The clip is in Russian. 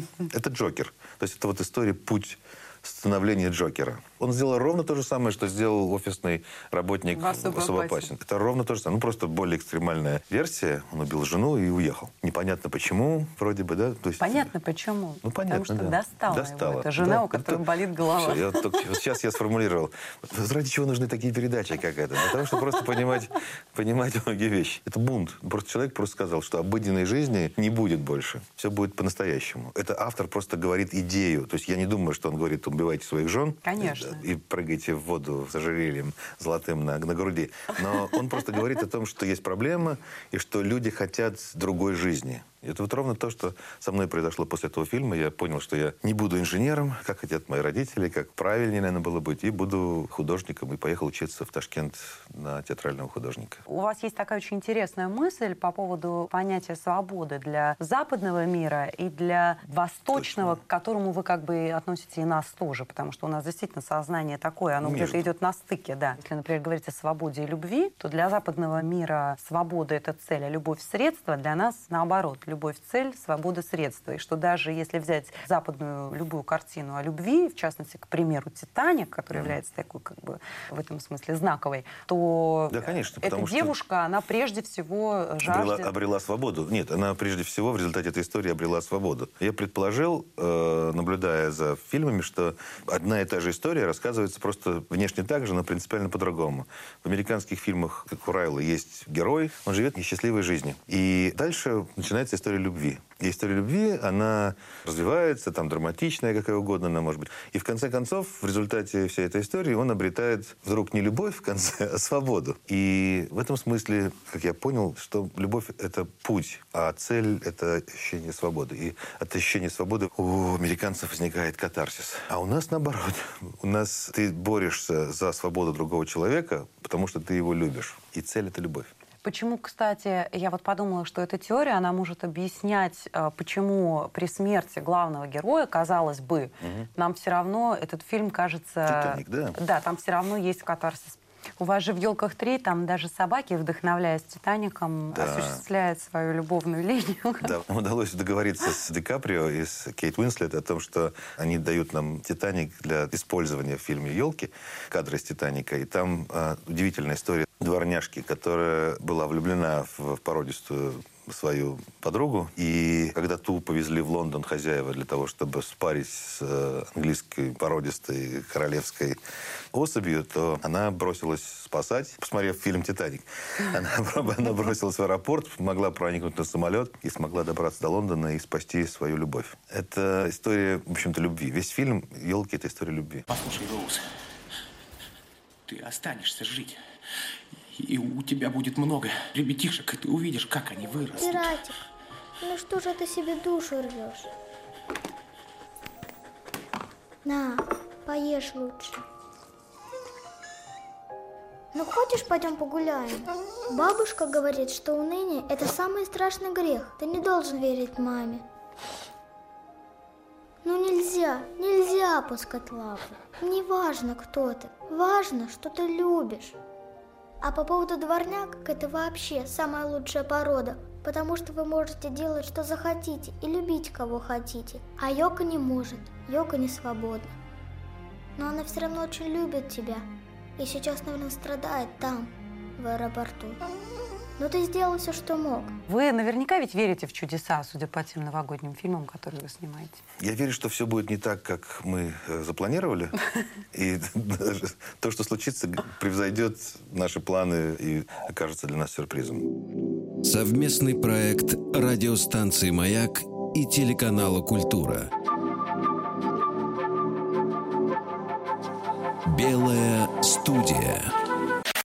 Это Джокер. То есть это вот история «Путь становления Джокера». Он сделал ровно то же самое, что сделал офисный работник В «Особо «Особо опасен». опасен». Это ровно то же самое. Ну, просто более экстремальная версия. Он убил жену и уехал. Непонятно почему, вроде бы, да? То есть, Понятно почему. Ну, понятно, Потому что да. достала, Достала. его. Это жена, Да, у которой это- болит голова. Всё, я только- сейчас я сформулировал. Ради чего нужны такие передачи, как это? Для того, чтобы просто понимать, понимать многие вещи. Это бунт. Просто человек просто сказал, что обыденной жизни не будет больше. Все будет по-настоящему. Это автор просто говорит идею. То есть я не думаю, что он говорит, убивайте своих жен. Конечно. И прыгаете в воду с ожерельем золотым на, на груди. Но он просто говорит о том, что есть проблема, и что люди хотят другой жизни. Это вот ровно то, что со мной произошло после этого фильма. Я понял, что я не буду инженером, как хотят мои родители, как правильнее, наверное, было быть, и буду художником. И поехал учиться в Ташкент на театрального художника. У вас есть такая очень интересная мысль по поводу понятия свободы для западного мира и для восточного, Точно. к которому вы как бы относите и нас тоже, потому что у нас действительно сознание такое, оно где-то идет на стыке, да. Если, например, говорить о свободе и любви, то для западного мира свобода — это цель, а любовь — средство, для нас наоборот любовь – цель, свобода – средство. И что даже если взять западную любую картину о любви, в частности, к примеру, «Титаник», который mm. является такой, как бы, в этом смысле знаковой, то да, конечно, эта девушка, она прежде всего жаждет... Обрела, обрела свободу. Нет, она прежде всего в результате этой истории обрела свободу. Я предположил, э, наблюдая за фильмами, что одна и та же история рассказывается просто внешне так же, но принципиально по-другому. В американских фильмах, как у Райла, есть герой, он живет несчастливой жизнью. И дальше начинается история любви. И история любви, она развивается, там драматичная, какая угодно она может быть. И в конце концов, в результате всей этой истории, он обретает вдруг не любовь в конце, а свободу. И в этом смысле, как я понял, что любовь — это путь, а цель — это ощущение свободы. И от ощущения свободы у американцев возникает катарсис. А у нас наоборот. У нас ты борешься за свободу другого человека, потому что ты его любишь. И цель — это любовь. Почему, кстати, я вот подумала, что эта теория, она может объяснять, э, почему при смерти главного героя, казалось бы, угу. нам все равно этот фильм кажется... Титаник, да? Да, там все равно есть катарсис у вас же в «Елках 3» там даже собаки, вдохновляясь «Титаником», да. осуществляют свою любовную линию. Да, нам удалось договориться с Ди Каприо и с Кейт Уинслет о том, что они дают нам «Титаник» для использования в фильме «Елки», кадры из «Титаника». И там а, удивительная история дворняжки, которая была влюблена в породистую свою подругу. И когда ту повезли в Лондон хозяева для того, чтобы спарить с э, английской породистой королевской особью, то она бросилась спасать, посмотрев фильм «Титаник». Она, она бросилась в аэропорт, могла проникнуть на самолет и смогла добраться до Лондона и спасти свою любовь. Это история, в общем-то, любви. Весь фильм «Елки» — это история любви. Послушай, Роуз, ты останешься жить. И у тебя будет много ребятишек, и ты увидишь, как они вырастут. Пиратик, ну что же ты себе душу рвешь? На, поешь лучше. Ну, хочешь, пойдем погуляем? Бабушка говорит, что уныние – это самый страшный грех. Ты не должен верить маме. Ну нельзя, нельзя опускать лапу. Не важно, кто ты. Важно, что ты любишь. А по поводу дворняк, это вообще самая лучшая порода, потому что вы можете делать, что захотите, и любить, кого хотите. А Йока не может, Йока не свободна. Но она все равно очень любит тебя, и сейчас, наверное, страдает там, в аэропорту. Но ты сделал все, что мог. Вы наверняка ведь верите в чудеса, судя по тем новогодним фильмам, которые вы снимаете. Я верю, что все будет не так, как мы э, запланировали. И то, что случится, превзойдет наши планы и окажется для нас сюрпризом. Совместный проект радиостанции «Маяк» и телеканала «Культура». Белая студия.